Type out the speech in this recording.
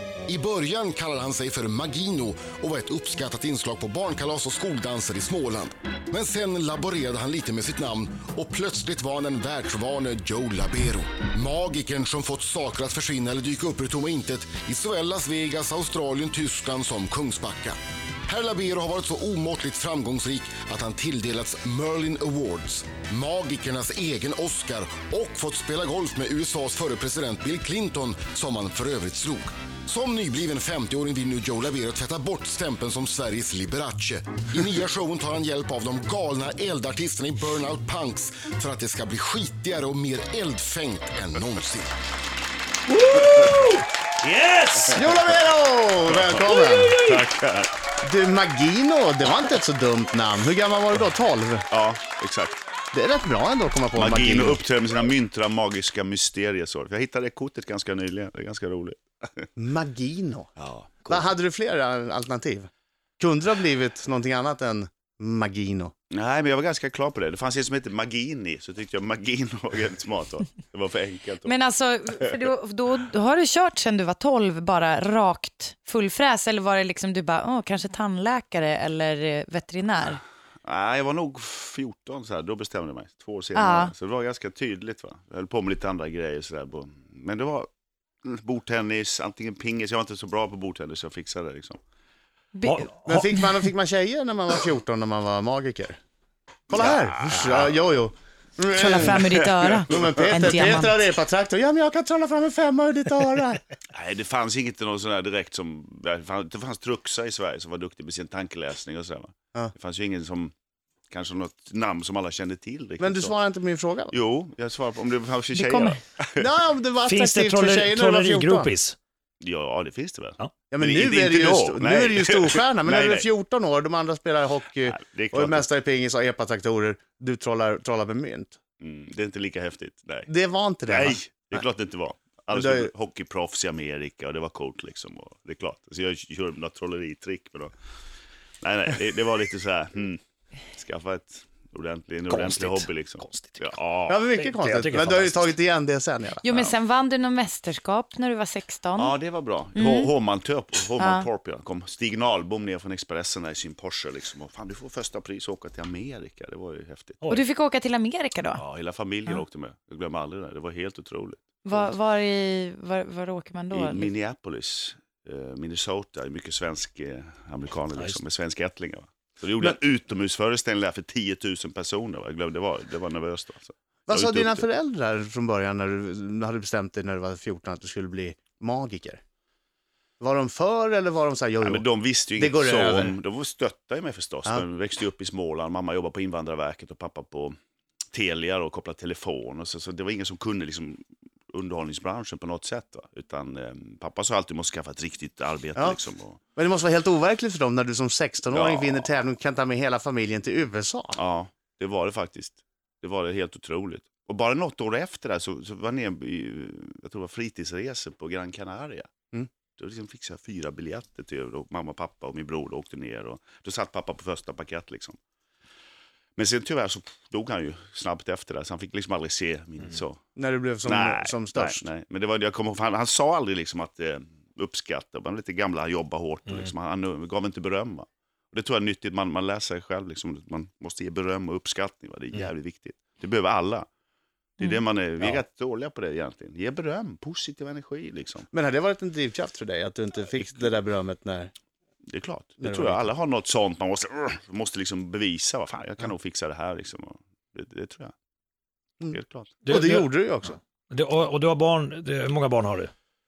I början kallade han sig för Magino och var ett uppskattat inslag på barnkalas och skoldanser i Småland. Men sen laborerade han lite med sitt namn och plötsligt var han den världsvane Joe Labero. Magikern som fått saker att försvinna eller dyka upp ur tomma intet i såväl Las Vegas, Australien, Tyskland som Kungsbacka. Herr Labero har varit så omåttligt framgångsrik att han tilldelats Merlin Awards, magikernas egen Oscar och fått spela golf med USAs förre president Bill Clinton, som han för övrigt slog. Som nybliven 50-åring vill nu Joe Labero tvätta bort stämpeln som Sveriges Liberace. I nya showen tar han hjälp av de galna eldartisterna i Burnout Punks för att det ska bli skitigare och mer eldfängt än någonsin. Yes! Jola Vero! Välkommen! Tackar. Du, Magino, det var inte ett så dumt namn. Hur gammal var du då? 12? Ja, exakt. Det är rätt bra ändå att komma på Magin och uppträder med sina myntra magiska mysterier. så. Jag hittade det kortet ganska nyligen, det är ganska roligt. Magino. Vad, hade du fler al- alternativ? Kunde det ha blivit någonting annat än Magino? Nej, men jag var ganska klar på det. Det fanns en som hette Magini, så tyckte jag Magin var helt smart. Då. Det var för enkelt. Då. Men alltså, för då, då, då har du kört sen du var 12 bara rakt full fräs eller var det liksom du bara, åh, kanske tandläkare eller eh, veterinär? Nej, jag var nog 14, så här. då bestämde jag mig. Två år senare. Ja. Så det var ganska tydligt. Va? Jag höll på med lite andra grejer. Så där. Men det var mm, bordtennis, antingen pingis. Jag var inte så bra på bordtennis, så jag fixade det. Liksom. Be- Men fick man, fick man tjejer när man var 14 när man var magiker? Kolla här! Ja, jo, jo. Trolla fram ur ditt öra. Jo, men en Peter, diamant. Peter har repatraktor. Ja, men jag kan trolla fram en femma ur ditt öra. Nej, det fanns inget någon sån här direkt som... Det fanns, det fanns Truxa i Sverige som var duktig med sin tankeläsning och sådär. va? Ja. Det fanns ju ingen som... Kanske något namn som alla kände till riktigt. Men du så. svarar inte på min fråga. Jo, jag svarar på om det fanns tjejer. kommer- då. Ja, om det var Finns det attraktivt för troller- tjejer när du var 14. trollerigruppies? Ja, det finns det väl? Ja. Ja, men, Men nu, inte- är det ju, inte då. st- nu Nej. är det ju storstjärna, men Nej, när du är nej. 14 år, de andra spelar hockey Nej, det är och är klart. mästare i pingis och epatraktorer, du trollar, trollar med mynt. Mm, det är inte lika häftigt. Nej, Det var inte det va? Nej det är klart det inte var. Alla Men det är- skulle bli hockeyproffs i Amerika och det var coolt liksom. Och det är klart. Så jag kör några trolleritrick. Men då... Nej, nej, det, det var lite så här, hmm, skaffa ett ordentlig, en ordentlig Konstigt. hobby liksom. Konstigt. Ja, Ja, men mycket Det- det- jag konstigt. tycker Men du har ju fantastiskt. tagit igen det sen. Ja. Jo, men sen vann du något mästerskap när du var 16. Ja, det var bra. Mm. Hovmantorp, Hovmantorp ja. kom Stig Nahlbom ner från Expressen där i sin Porsche. Liksom. Och fan, du får första pris och åka till Amerika. Det var ju häftigt. Och du fick åka till Amerika då? Ja, hela familjen åkte med. Jag glömmer aldrig det. där. Det var helt otroligt. Var, var, i, var, var åker man då? I Minneapolis, eh, Minnesota, är mycket svensk eh, amerikaner liksom, med svenska ättlingar. va. Så det gjorde en utomhusföreställning där för 10 000 personer. Va? Jag glömde, det, var, det var nervöst. Alltså. Vad sa Jag är dina duktig. föräldrar från början när du när du hade bestämt dig när du var 14 att du skulle bli magiker? Var de för eller var de så här, jo, Ja, jo. men de visste ju Det går inget så över. om, de stöttade ju mig förstås. Ja. De växte ju upp i Småland, mamma jobbade på Invandrarverket och pappa på Telia och kopplade telefon. Och så, så det var ingen som kunde liksom underhållningsbranschen på något sätt. Va? Utan eh, pappa sa alltid, du måste skaffa ett riktigt arbete. Ja. Liksom, och, Men det måste vara helt overkligt för dem när du som 16-åring Ja. vinner tävling och kan ta med hela familjen till USA. ja, det var det faktiskt. Det var det helt otroligt. Och bara något år efter det så, så var jag ner i, jag tror det var fritidsresor på Gran Canaria. Mm. Då liksom fixade jag fyra biljetter till och mamma, pappa och min bror åkte ner. Och, då satt pappa på första paket liksom. Men sen tyvärr så dog han ju snabbt efter det, så han fick liksom aldrig se min så. När du blev som, som störst. Nej, nej. Men det var, jag kommer ihåg, för han, han sa aldrig liksom att eh, uppskatta, man är lite gamla, han jobbar hårt och liksom, han, han gav inte beröm. Va? Och det tror jag är nyttigt, man, man lär sig själv, liksom, att man måste ge beröm och uppskattning, va? det är jävligt viktigt. Det behöver alla. Det är det man är, vi är rätt dåliga på det egentligen. Ge beröm, positiv energi liksom. Men har det varit en drivkraft för dig att du inte fick det där berömmet när... Det är klart, det Nej, det tror var jag. Alla har något sånt, man måste, måste liksom bevisa, vad fan, jag kan nog fixa det här liksom. Och Det, det tror jag. Mm. Helt klart. Du- och det du- gjorde du ju också. Du, och, och du har barn, du, hur många barn har du?